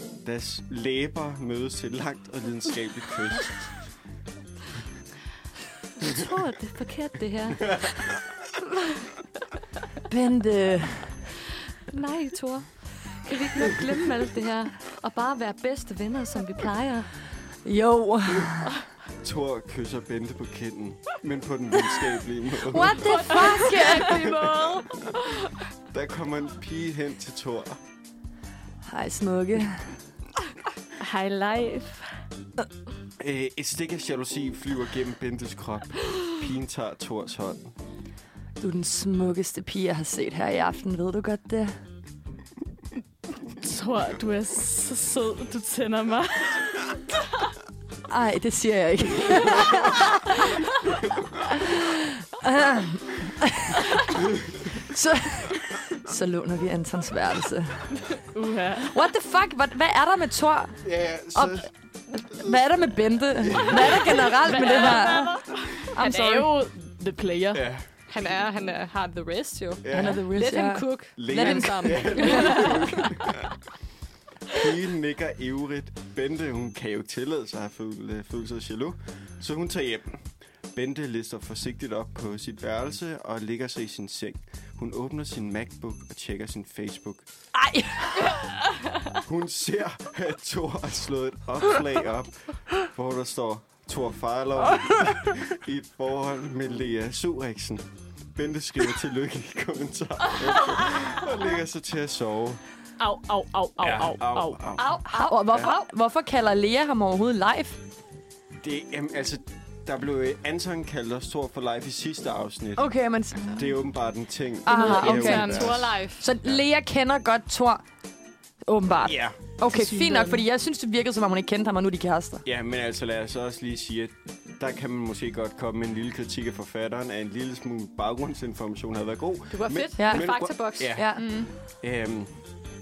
Deres læber mødes til et langt og lidenskabeligt kys. Jeg tror, det er forkert, det her. Bente. Nej, Thor. Kan vi ikke nok glemme alt det her? Og bare være bedste venner, som vi plejer? Jo. Thor kysser Bente på kinden, men på den venskabelige måde. What the fuck? Der kommer en pige hen til Thor. Hej, smukke. High life. Øh, et stik af jalousi flyver gennem Bentes krop. Pigen tager Thors hånd. Du er den smukkeste pige, jeg har set her i aften. Ved du godt det? Tror, du er så sød, du tænder mig. Ej, det siger jeg ikke. så, så låner vi Antons værelse. Uha. What the fuck? Hvad, hvad er der med Thor? Ja, så... Op. Hvad er der med Bente? Hvad er der generelt med det her? I'm Han er sorry. jo the player. Ja, Han er, han er, har the rest, jo. ja. Han er the real Let him star. cook. Lea- Let him Sammen. Pigen nikker ivrigt. Bente, hun kan jo ikke tillade sig at føle, øh, føle sig jaloux, så hun tager hjem. Bente lister forsigtigt op på sit værelse og ligger sig i sin seng. Hun åbner sin MacBook og tjekker sin Facebook. Ej, Hun ser, at Thor har slået et opslag op, hvor der står Thor Farlov i et forhold med Lea Suriksen. Bente skriver tillykke i kommentaren og lægger sig til at sove. Au, au, au, au, au, au. Au, au. og hvorfor, hvorfor kalder Lea ham overhovedet live? Det, jamen, altså, der blev øh, Anton kaldt os Thor for life i sidste afsnit. Okay, men... Det er åbenbart en ting. i Ah, det her okay. univers. Thor life. Så Lea kender godt Thor, åbenbart. Ja, Okay, fint nok, Tilsyneladende. fordi jeg synes, det virkede, som om hun ikke kendte ham, og nu er de kærester. ja, men altså lad os også lige sige, at der kan man måske godt komme med en lille kritik af forfatteren, at en lille smule baggrundsinformation havde været god. Det var Men- fedt. Ja. Ja. Med Men- faktaboks. Ja. Ja. Øhm,